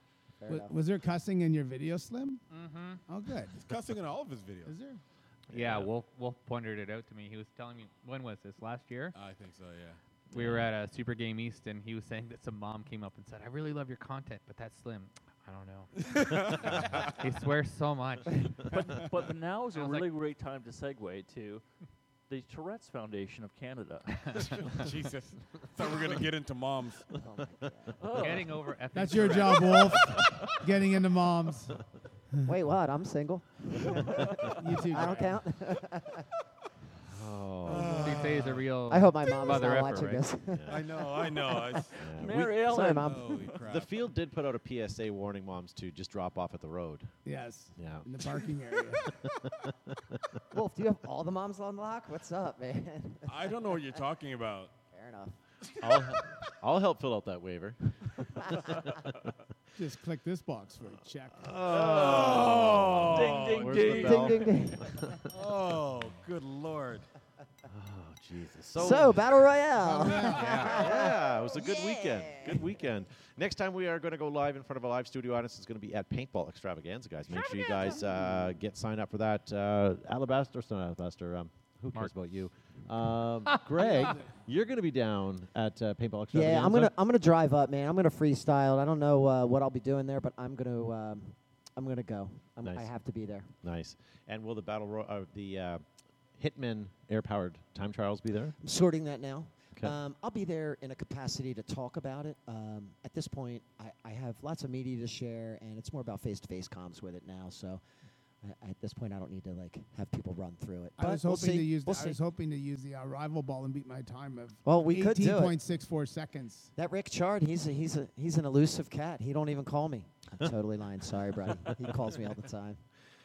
Fair Wa- enough. was there cussing in your video, Slim? Mm-hmm. Oh, good. Cussing in all of his videos. Is there? Yeah, Wolf Wolf pointed it out to me. He was telling me when was this? Last year? I think so, yeah. We were at a Super Game East, and he was saying that some mom came up and said, "I really love your content, but that's Slim." I don't know. he swears so much. But but now is a Sounds like- really great time to segue to the Tourette's Foundation of Canada. Jesus. Thought we were going to get into moms. Oh, Getting over. effing That's your Tourette's. job, Wolf. Getting into moms. Wait, what? I'm single. You too. I don't Jacob. count. Oh. So you'd say he's a real. I hope my mom is Mother not effer, watching right? this. I know, I know. I s- Mary Sorry, Ellen. mom. holy crap. The field did put out a PSA warning moms to just drop off at the road. Yes. Yeah. In the parking area. Wolf, do you have all the moms on lock? What's up, man? I don't know what you're talking about. Fair enough. I'll, I'll help fill out that waiver. Just click this box for a check. Uh, Oh. Ding ding where's the ding. bell? Ding, ding, ding. Oh, good lord. Oh, Jesus. So, battle royale. yeah, it was a good weekend. Good weekend. Next time we are going to go live in front of a live studio audience. It's going to be at Paintball Extravaganza, guys. Make sure you guys uh, get signed up for that. Uh, Alabaster, it's not Alabaster. Um, who cares about you? Um, Greg, you're going to be down at uh, Paintball Extravaganza. Yeah, I'm gonna I'm gonna drive up, man. I'm gonna freestyle. I don't know uh, what I'll be doing there, but I'm gonna um, I'm gonna go. I'm, I Nice. have to be there. Nice. And will the battle ro- uh, the uh, Hitman air powered time trials be there? I'm sorting that now. 'Kay. Um, I'll be there in a capacity to talk about it. Um, at this point, I, I have lots of media to share, and it's more about face-to-face comms with it now. So, I, at this point, I don't need to like have people run through it. I But was we'll hoping see. to use. We'll the, I see. was hoping to use the uh, rival ball and beat my time of. Well, we could do it. 18.64 seconds. that Rick Chard, he's a, he's a, he's an elusive cat. He don't even call me. I'm totally lying. Sorry, buddy. He calls me all the time.